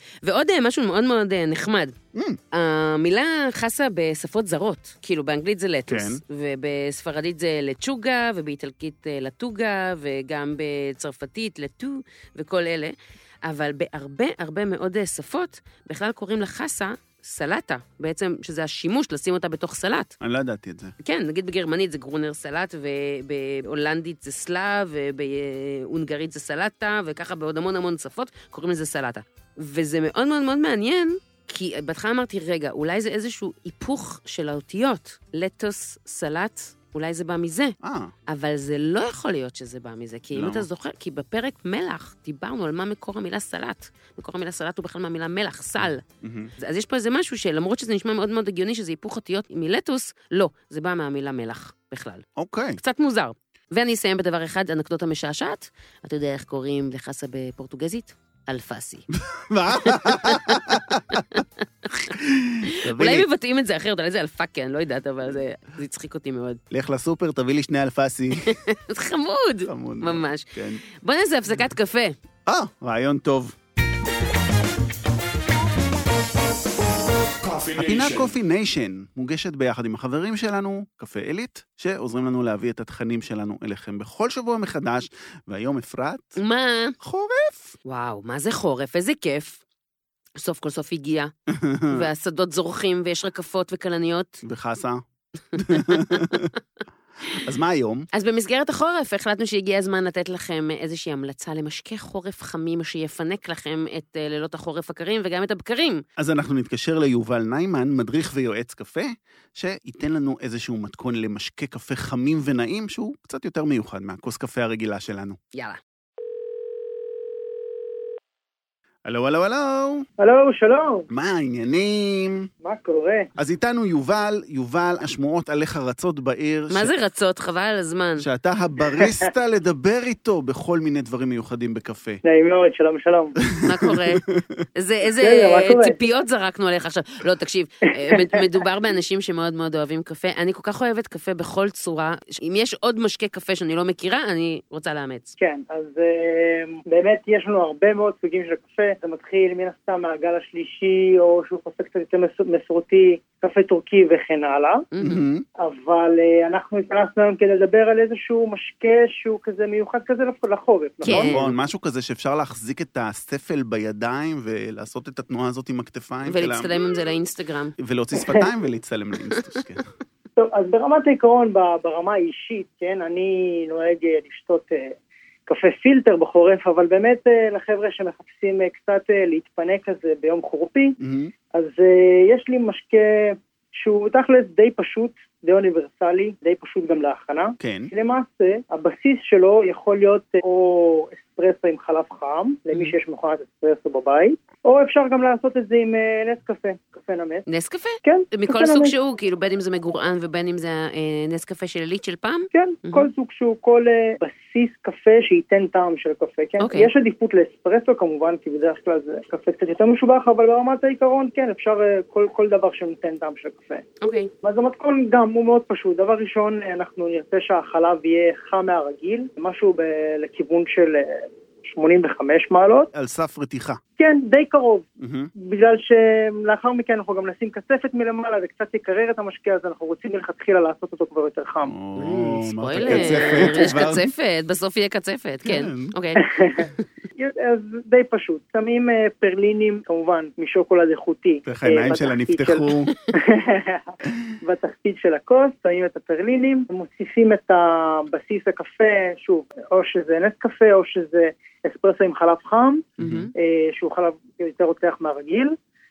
ועוד אה, משהו מאוד מאוד אה, נחמד. Mm. המילה חסה בשפות זרות, כאילו באנגלית זה לטוס, כן. ובספרדית זה לצ'וגה, ובאיטלקית אה, לטוגה, וגם בצרפתית לטו, וכל אלה, אבל בהרבה הרבה מאוד אה, שפות בכלל קוראים לחסה סלטה, בעצם שזה השימוש לשים אותה בתוך סלט. אני לא ידעתי את זה. כן, נגיד בגרמנית זה גרונר סלט, ובהולנדית זה סלאב, ובהונגרית זה סלטה, וככה בעוד המון המון שפות קוראים לזה סלטה. וזה מאוד מאוד מאוד מעניין, כי בהתחלה אמרתי, רגע, אולי זה איזשהו היפוך של האותיות, לטוס, סלט, אולי זה בא מזה. אה, אבל זה לא יכול להיות שזה בא מזה, כי אם למה? אתה זוכר, כי בפרק מלח דיברנו על מה מקור המילה סלט. מקור המילה סלט הוא בכלל מהמילה מלח, סל. מהמם. אז- אז יש פה איזה משהו שלמרות שזה נשמע מאוד מאוד הגיוני שזה היפוך אותיות מלטוס, לא, זה בא מהמילה מלח בכלל. אוקיי. קצת מוזר. ואני אסיים בדבר אחד, אנקדוטה משעשעת. אתה יודע איך קוראים לחסה בפורטוגזית? אלפסי. מה? תביא לי- אולי מבטאים את זה אחרת, אולי זה אלפקי, אני לא יודעת, אבל זה זה הצחיק אותי מאוד. לך לסופר, תביא לי שני אלפסי. זה חמוד. חמוד. ממש. כן. בוא נעשה הפסקת קפה. אה, רעיון טוב. הפינה קופי ניישן מוגשת ביחד עם החברים שלנו, קפה עילית, שעוזרים לנו להביא את התכנים שלנו אליכם בכל שבוע מחדש, והיום אפרת, מה? חורף. וואו, מה זה חורף, איזה כיף. סוף כל סוף הגיע, והשדות זורחים, ויש רקפות וכלניות. וחסה. אז מה היום? אז במסגרת החורף החלטנו שהגיע הזמן לתת לכם איזושהי המלצה למשקה חורף חמים שיפנק לכם את אה, לילות החורף הקרים וגם את הבקרים. אז אנחנו נתקשר ליובל ניימן, מדריך ויועץ קפה, שייתן לנו איזשהו מתכון למשקה קפה חמים ונעים, שהוא קצת יותר מיוחד מהכוס קפה הרגילה שלנו. יאללה. הלו, הלו, הלו, הלו, שלום, מה העניינים? מה קורה? אז איתנו יובל, יובל, השמועות עליך רצות בעיר. מה זה רצות? חבל על הזמן. שאתה הבריסטה לדבר איתו בכל מיני דברים מיוחדים בקפה. נעים מאוד, שלום, שלום. מה קורה? איזה- איזה בסדר, מה קורה? ציפיות זרקנו עליך עכשיו. לא, תקשיב, אה, מד- מדובר באנשים שמאוד מאוד אוהבים קפה. אני כל כך אוהבת קפה בכל צורה. אם יש עוד משקה קפה שאני לא מכירה, אני רוצה לאמץ. כן, אז אה, באמת יש לנו הרבה מאוד סוגים של קפה. זה מתחיל מן הסתם מהגל השלישי, או שהוא חופף קצת יותר מס- מסורתי, קפה טורקי וכן הלאה. מהמם. אבל אה, אנחנו התכנסנו היום כדי לדבר על איזשהו משקה שהוא כזה מיוחד כזה לפ- לחורף, נכון? כן. נכון, משהו כזה שאפשר להחזיק את הספל בידיים ולעשות את התנועה הזאת עם הכתפיים. של ה- ולהצטלם עם זה לאינסטגרם. ולהוציא שפתיים ולהצטלם לאינסטוש, כן. טוב, אז ברמת העיקרון, ב- ברמה האישית, כן, אני נוהג אה, לשתות אה, קפה פילטר בחורף, אבל באמת אה, לחבר'ה שמחפשים אה, קצת אה, להתפנק כזה ביום חורפי, מהמם. אז אה, יש לי משקה שהוא תכל'ס די פשוט, די אוניברסלי, די פשוט גם להכנה. כן. למעשה, הבסיס שלו יכול להיות אה, או אספרסו עם חלב חם, Mm-hmm. למי שיש מכונת אספרסו בבית, או אפשר גם לעשות את זה עם אה, נס קפה, קפה נמס. נס קפה? כן, מכל קפה סוג נמס. שהוא, כאילו, בין אם זה מגורען ובין אם זה אה, נס קפה של עילית של פעם? כן, Mhm. כל סוג שהוא, כל אה, בסיס קפה שייתן טעם של קפה, כן? אוקיי. יש עדיפות לאספרסו כמובן, כי בדרך כלל זה קפה קצת יותר משובח, אבל ברמת העיקרון, כן, אפשר אה, כל, כל דבר שנותן טעם של קפה. אוקיי. אז המתכון גם הוא מאוד פשוט. דבר ראשון, אה, אנחנו נרצה שהחלב יהיה חם מהרגיל, משהו ב- לכיוון של אה, 85 מעלות. על סף רתיחה. כן, די קרוב. מהמם. בגלל שלאחר מכן אנחנו גם נשים כספת מלמעלה וקצת יקרר את המשקה, אז אנחנו רוצים מלכתחילה לעשות אותו כבר יותר חם. או, אמרת ספוילר, קצפת, יש כבר. קצפת, בסוף יהיה קצפת, כן. כן. אוקיי. Mm. אז די פשוט, שמים אה, פרלינים כמובן משוקולד איכותי. איך אה, העיניים שלה בתחתית נפתחו. של- בתחתית של הכוס, שמים את הפרלינים, מוסיפים את הבסיס הקפה, שוב, או שזה נס קפה או שזה אספרסו עם חלב חם, מהמם. אה, שהוא חלב יותר רותח מהרגיל,